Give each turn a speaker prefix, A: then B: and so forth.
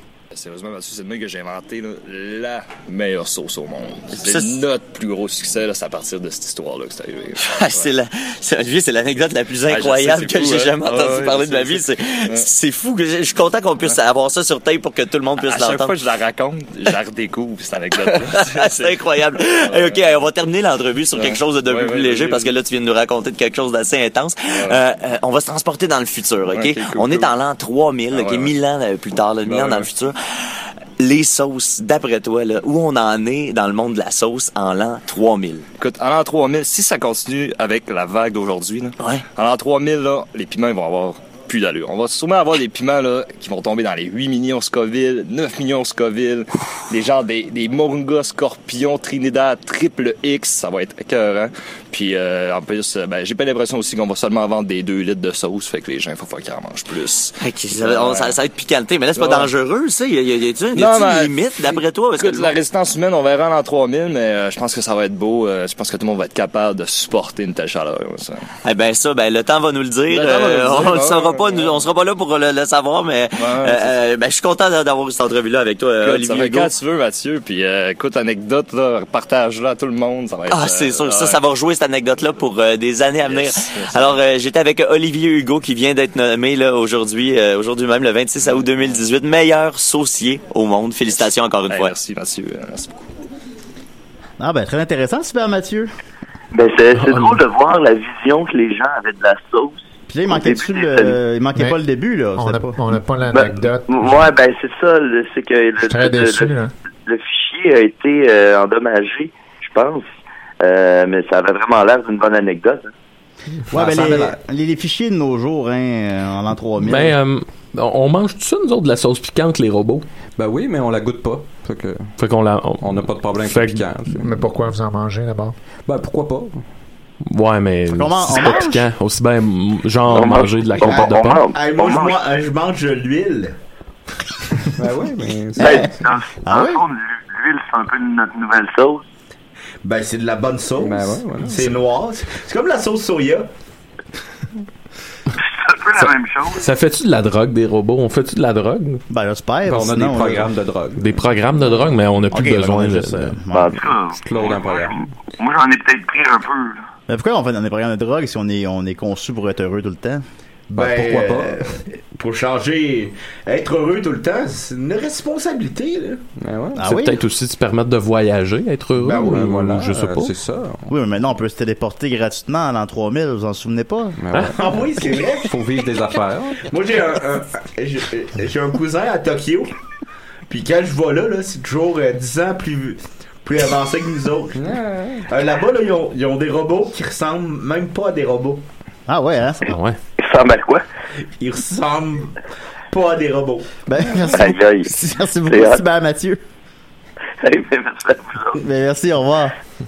A: Sérieusement, Mathieu, c'est le mec que j'ai inventé là, la meilleure sauce au monde.
B: Ça,
A: C'est
B: c'est-
A: notre plus gros succès, là, c'est à partir de cette histoire-là que c'est arrivé.
B: c'est la, c'est- Olivier, c'est l'anecdote la plus
A: Ah, je
B: incroyable
A: sais, c'est
B: que
A: fou,
B: j'ai
A: hein.
B: jamais
A: Ah,
B: entendu
A: ouais,
B: parler
A: je
B: de ma
A: sais,
B: vie.
A: hein. je
B: C'est,
A: sais. Ouais.
B: c'est fou. Je, je suis content qu'on puisse avoir ça sur tape pour que tout le monde puisse
A: à chaque
B: l'entendre.
A: fois que je la raconte, je la redécouvre, cette anecdote-là.
B: c'est incroyable. Hey, ok, hey, on va terminer l'entrevue sur quelque chose de
A: Ouais,
B: plus
A: ouais,
B: léger
A: vas-y,
B: parce que là, tu viens de nous raconter de quelque chose d'assez intense. Euh, euh, on va se transporter dans le futur, ok?
A: Ouais, ok, cool,
B: on est
A: cool.
B: en l'an 3000,
A: Ah,
B: ok?
A: ouais, ouais.
B: 1000 ans euh, plus tard, là, 1000
A: Ouais,
B: ans dans
A: ouais.
B: le futur. Les sauces, d'après toi, là, où on en est dans le monde de la sauce en l'an 3000?
A: Écoute, en l'an 3000, si ça continue avec la vague d'aujourd'hui, là, en l'an 3000, là, les piments ils vont avoir plus d'allure. On va sûrement avoir des piments là, qui vont tomber dans les 8 millions Scoville, 9 millions Scoville, des genres des, des Moringa, Scorpion, Trinidad, Triple X, ça va être écœurant. Puis euh, en plus, euh, ben, j'ai pas l'impression aussi qu'on va seulement vendre des 2 litres de sauce, fait que les gens, il faut pas qu'ils en mangent plus.
B: Ça, va- on- ça- ça va être piquanté, mais là, c'est pas
A: Ouais.
B: dangereux, ça. Y a, y a- y a-tu un- y
A: Non,
B: a-tu une
A: mais-
B: limite, d'après toi? Parce que
A: Écoute, la résistance humaine, on verra en l'an 3000, mais euh, je pense que ça va être beau. euh, je pense que tout le monde va être capable de supporter une telle chaleur. ouais, ça.
B: Eh ben ça, ben le temps va nous le dire.
A: Le temps va nous le
B: Euh,
A: dire,
B: on le
A: ouais,
B: saura
A: ouais,
B: pas, nous- on sera pas là pour le, le savoir, mais euh, euh, ben, je suis content d'a- d'avoir eu cette entrevue-là avec toi, euh,
A: Écoute, ça
B: Olivier
A: fait
B: Hugo.
A: quand tu veux, Mathieu, puis euh, écoute, anecdote, là, partage-la à tout le monde. Ça va être,
B: Ah, c'est
A: euh,
B: sûr, ça,
A: ouais.
B: ça va rejouer cette anecdote-là pour euh, des années à venir. Alors, euh, j'étais avec Olivier Hugo qui vient d'être nommé là aujourd'hui, euh, aujourd'hui même, le 26 août 2018, meilleur saucier au monde. Félicitations encore une fois.
A: Merci, Mathieu. euh, Merci beaucoup.
C: Ah, ben, très intéressant, Super Mathieu.
D: Ben, c'est c'est drôle de voir la vision que les gens avaient de la sauce.
C: Puis là, il manquait-tu le... Il manquait
D: Mais
C: pas le début, là.
D: on
C: c'était
D: a-
C: pas...
E: On n'a pas
D: l'anecdote. ouais, ben c'est ça, le- c'est que le,
E: Très
D: le- le-
E: déçu, hein.
D: le-
E: là.
D: le fichier a été euh, endommagé, je pense. Euh, mais ça avait vraiment l'air d'une bonne anecdote. hein.
C: Ouais, ben,
D: ça
C: les,
D: avait l'air.
C: les, les fichiers de nos jours, hein, euh, en l'an 3000.
F: Ben, euh, on on mange tout ça, nous autres, de la sauce piquante, les robots?
G: Ben oui, mais on la goûte pas. Fait que-
F: Fait qu'on la.
G: On n'a pas de problème
F: Fait
G: avec le piquant.
E: Mais pourquoi vous en mangez d'abord?
G: Ben pourquoi pas?
F: Ouais, mais.
G: qu'on man-
F: C'est
G: on
F: pas
G: mange?
F: piquant. Aussi bien, m- genre, manger de la compote de
H: on-
D: Oh,
F: pomme.
H: Hey, moi, je, moi, euh, je mange de l'huile.
G: ben oui, mais.
H: Ben,
D: Dans,
H: Ah
D: dans
H: oui?
D: le fond, l'hu- l'huile, c'est un peu notre nouvelle sauce.
H: Ben, c'est de la bonne sauce.
G: Ben ouais, voilà.
H: C'est noir. C'est comme la sauce soya.
D: C'est un peu la même chose.
F: Ça fait-tu de la drogue, des robots? On fait-tu de la drogue?
C: Ben, j'espère.
G: Ben, on a des programmes de drogue.
F: Des programmes de drogue, mais on n'a plus
G: Ok, ben,
F: besoin
G: on
F: de.
G: est juste, euh,
H: Ben,
D: En tout cas,
G: Claude en programme.
D: moi, j'en ai peut-être pris un peu.
C: Mais pourquoi on fait dans des programmes de drogue si on est, on est conçu pour être heureux tout le temps?
F: Ben,
C: Ben,
H: pourquoi pas? Pour changer, être heureux tout le temps, c'est une responsabilité. Là.
C: Ah
F: C'est peut-être aussi se permettre de voyager, être heureux.
C: Ben oui,
F: ou-
C: voilà,
F: ou je sais
C: euh,
F: pas.
C: c'est
G: ça.
C: Oui, mais maintenant, on peut se téléporter gratuitement en l'an 3000, vous vous en souvenez pas?
H: Ah oui, c'est vrai.
G: Faut vivre des affaires.
H: Moi, j'ai un, un- j'ai j'ai un cousin à Tokyo. Puis quand je vois là, là c'est toujours euh, 10 ans plus, plus avancés que nous autres.
G: Ah.
H: Euh, Là-bas, là, ils, ont, ils ont des robots qui ressemblent même pas à des robots.
C: Ah ouais, hein?
F: Ah ouais.
H: Ils ressemblent à quoi? Ils ressemblent pas à des robots.
C: Ben, merci.
H: Aïe,
C: beaucoup.
H: aïe.
C: Merci beaucoup,
H: C'est hot.
C: Cyber Mathieu. Ben, merci, au revoir.